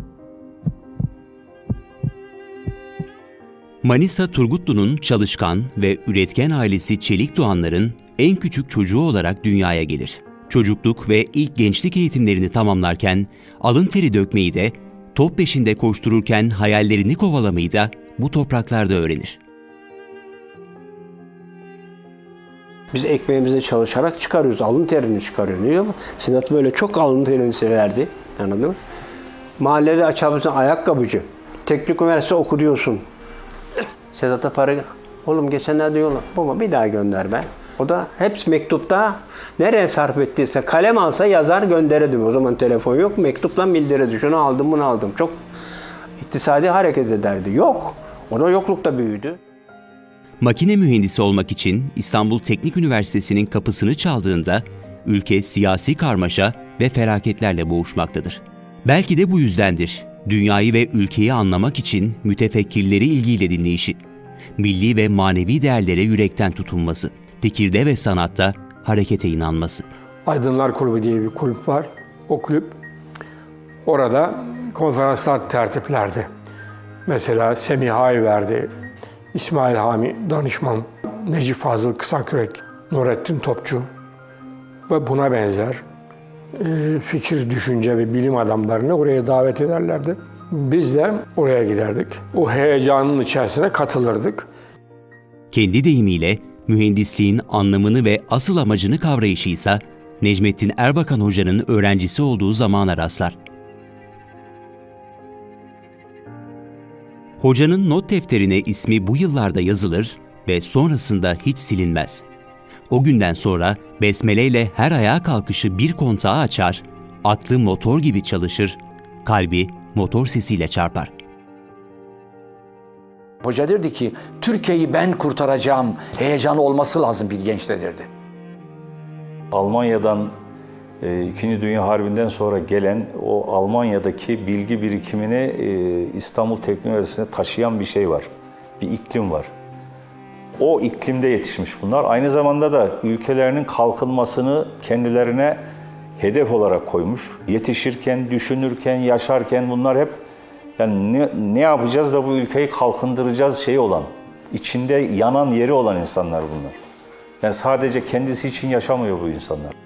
Manisa Turgutlu'nun çalışkan ve üretken ailesi Çelik Doğanların en küçük çocuğu olarak dünyaya gelir. Çocukluk ve ilk gençlik eğitimlerini tamamlarken alın teri dökmeyi de, top peşinde koştururken hayallerini kovalamayı da bu topraklarda öğrenir. Biz ekmeğimizi çalışarak çıkarıyoruz. Alın terini çıkarıyor. Musun? Sedat böyle çok alın terini severdi. Anladın mı? Mahallede açabilirsin ayakkabıcı. Teknik üniversite okuyorsun. Sedat'a para... Oğlum geçenlerde yolla. Baba bir daha gönder ben. O da hepsi mektupta nereye sarf ettiyse kalem alsa yazar gönderirdi. O zaman telefon yok. Mektupla bildirirdi. Şunu aldım bunu aldım. Çok iktisadi hareket ederdi. Yok. O da yoklukta büyüdü. Makine mühendisi olmak için İstanbul Teknik Üniversitesi'nin kapısını çaldığında ülke siyasi karmaşa ve felaketlerle boğuşmaktadır. Belki de bu yüzdendir dünyayı ve ülkeyi anlamak için mütefekkirleri ilgiyle dinleyişi, milli ve manevi değerlere yürekten tutunması, fikirde ve sanatta harekete inanması. Aydınlar Kulübü diye bir kulüp var. O kulüp orada konferanslar tertiplerdi. Mesela Semih Ayverdi, İsmail Hami Danışman, Necip Fazıl Kısakürek, Nurettin Topçu ve buna benzer e, fikir, düşünce ve bilim adamlarını oraya davet ederlerdi. Biz de oraya giderdik. O heyecanın içerisine katılırdık. Kendi deyimiyle mühendisliğin anlamını ve asıl amacını kavrayışı ise Necmettin Erbakan Hoca'nın öğrencisi olduğu zamana rastlar. Hocanın not defterine ismi bu yıllarda yazılır ve sonrasında hiç silinmez. O günden sonra besmele ile her ayağa kalkışı bir kontağı açar, aklı motor gibi çalışır, kalbi motor sesiyle çarpar. Hoca derdi ki Türkiye'yi ben kurtaracağım heyecanı olması lazım bir gençte derdi. Almanya'dan İkinci Dünya Harbi'nden sonra gelen o Almanya'daki bilgi birikimini e, İstanbul Üniversitesi'ne taşıyan bir şey var. Bir iklim var. O iklimde yetişmiş bunlar. Aynı zamanda da ülkelerinin kalkınmasını kendilerine hedef olarak koymuş. Yetişirken, düşünürken, yaşarken bunlar hep yani ne, ne yapacağız da bu ülkeyi kalkındıracağız şey olan, içinde yanan yeri olan insanlar bunlar. Yani sadece kendisi için yaşamıyor bu insanlar.